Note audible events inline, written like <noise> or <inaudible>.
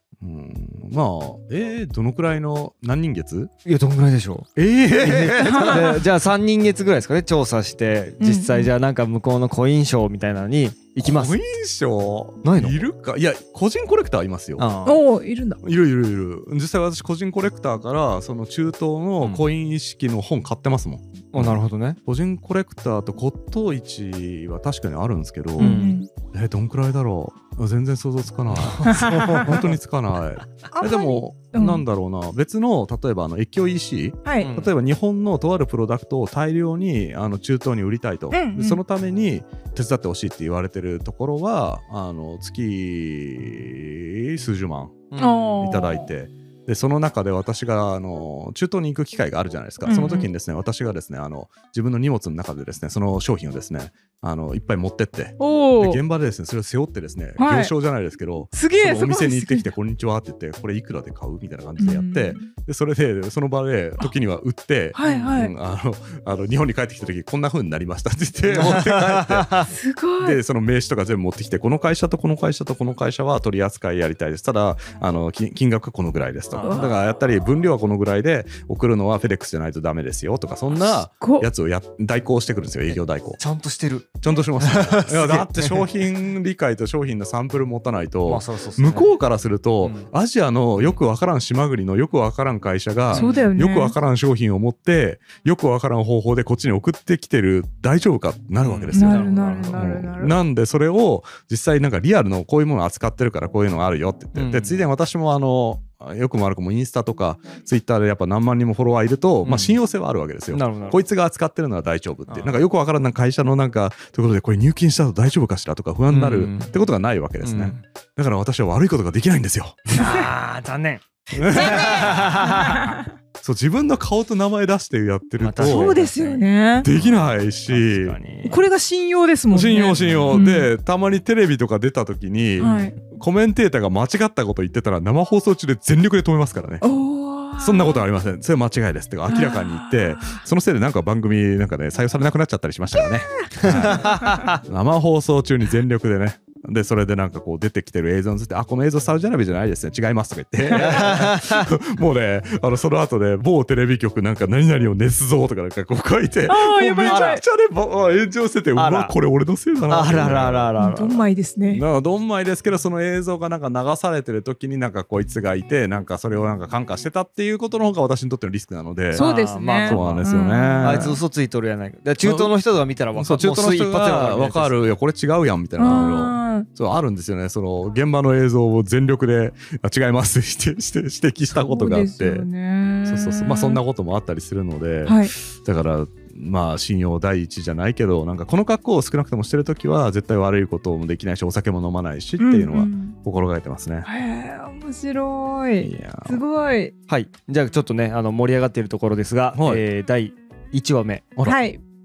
うんまあえー、どのくらいの何人月いやどんぐらいでしょええうでじゃあ3人月ぐらいですかね調査してうん実際じゃあなんか向こうのコインショーみたいなのに行きますコイン賞ないのいるかいや個人コレクターいますよああおおいるんだいるいるいる実際私個人コレクターからその中東のコイン意識の本買ってますもん、おなるほどね個人コレクターと骨董市は確かにあるんですけど、うんえーどんくらいだろう全然想像つか <laughs> ない本当につかないあんまえりでも、うんなんだろうな別の例えばあの越境 EC はいうん例えば日本のとあるプロダクトを大量にあの中東に売りたいと、うんうんそのために手伝ってほしいって言われてるところはあの月数十万うああいただいて。ででその中で私があの中東に行く機会があるじゃないですうんかうんその時にですね私がですねあの自分の荷物の中でですねその商品をですねあのいっぱい持ってっておでお現場でですねそれを背負ってですねはい行商じゃないですけどすげえそのお店に行ってきてて「こんにちは」って言って「これいくらで買う?」みたいな感じでやってでそれでその場で時には売ってはいはういんあのあの日本に帰ってきた時こんな風になりましたって言って持って帰って <laughs> すごいでその名刺とか全部持ってきてこの会社とこの会社とこの会社は取り扱いやりたいですただあのき金額はこのぐらいですうとかわだからやったり分量はこのぐらいで送るのはフェデックスじゃないとダメですよとかそんなこやつをや代行してくるんですよ営業代行ちゃんとしてる。ちゃんとします <laughs> いやすげえだって商品理解と商品のサンプル持たない <laughs> まとあそりゃそうっすね向こうからするとうんアジアのよくわからん島国のよくわからん会社がそうだよねよくわからん商品を持ってよくわからん方法でこっちに送ってきてる大丈夫かってなるわけですよ。なるなるなるなうるんなんでそれを実際なんかリアルのこういうものを扱ってるからこういうのがあるよって言って、うんでついでに私もあのよくも悪くもインスタとかツイッターでやっぱ何万人もフォロワーいると、うんまあ信用性はあるわけですよ。なるほどなるほこど。いつが扱ってるのは大丈夫ってあいうーなんかよくわからんなんか会社のなんかところでこれ入金した後大丈夫かしらとか不安になるうんってことがないわけですね、うんだから私は悪いことができないんですよああ残 <laughs> 念。そう自分の顔と名前出してやってるまあ確かにとそうですよねできないし確かに <laughs> これが信用ですもんね信用信用、うんでたまにテレビとか出た時に、はいコメンテーターが間違ったこと言ってたら生放送中で全力で止めますからねおーそんなことはありませんそれは間違いですってか明らかに言ってあそのせいでなんか番組なんかね採用されなくなっちゃったりしましたからね、はい生放送中に全力でねでそれでなんかこう出てきてる映像について「あこの映像サウジアラビアじゃないですね違います」とか言 <laughs> ってもうねあのその後で某テレビ局なんか何々を捏造とかなんかこう書いてもあうーめやっばいやちばゃいくちゃねぼあ炎上しててうあわらこれ俺のせいだなあららららどらん。まいですねなんかどんまいですけどその映像がなんか流されてる時になんかこいつがいてなんかそれをなんか感化してたっていうことの方が私にとってのリスクなのでそうですねまあまあそうなんですよね、うんあいつ嘘ついとるやないか。だから中東の人が見たらわかそうる。中東の人がわ分か。るいやこれ違うやんみたいなのをあそうあるんですよねその現場の映像を全力であ違います <laughs> って指摘して指摘したことがあってそうですよねそうそうそうまあそんなこともあったりするので、はいだからまあ信用第一じゃないけどなんかこの格好を少なくともしてる時は絶対悪いこともできないしお酒も飲まないしっていうのはんん心がけてますね。へえ面白いいやーすごいはい。じゃあちょっとねあの盛り上がっているところですが、はいえー第一話目あらはい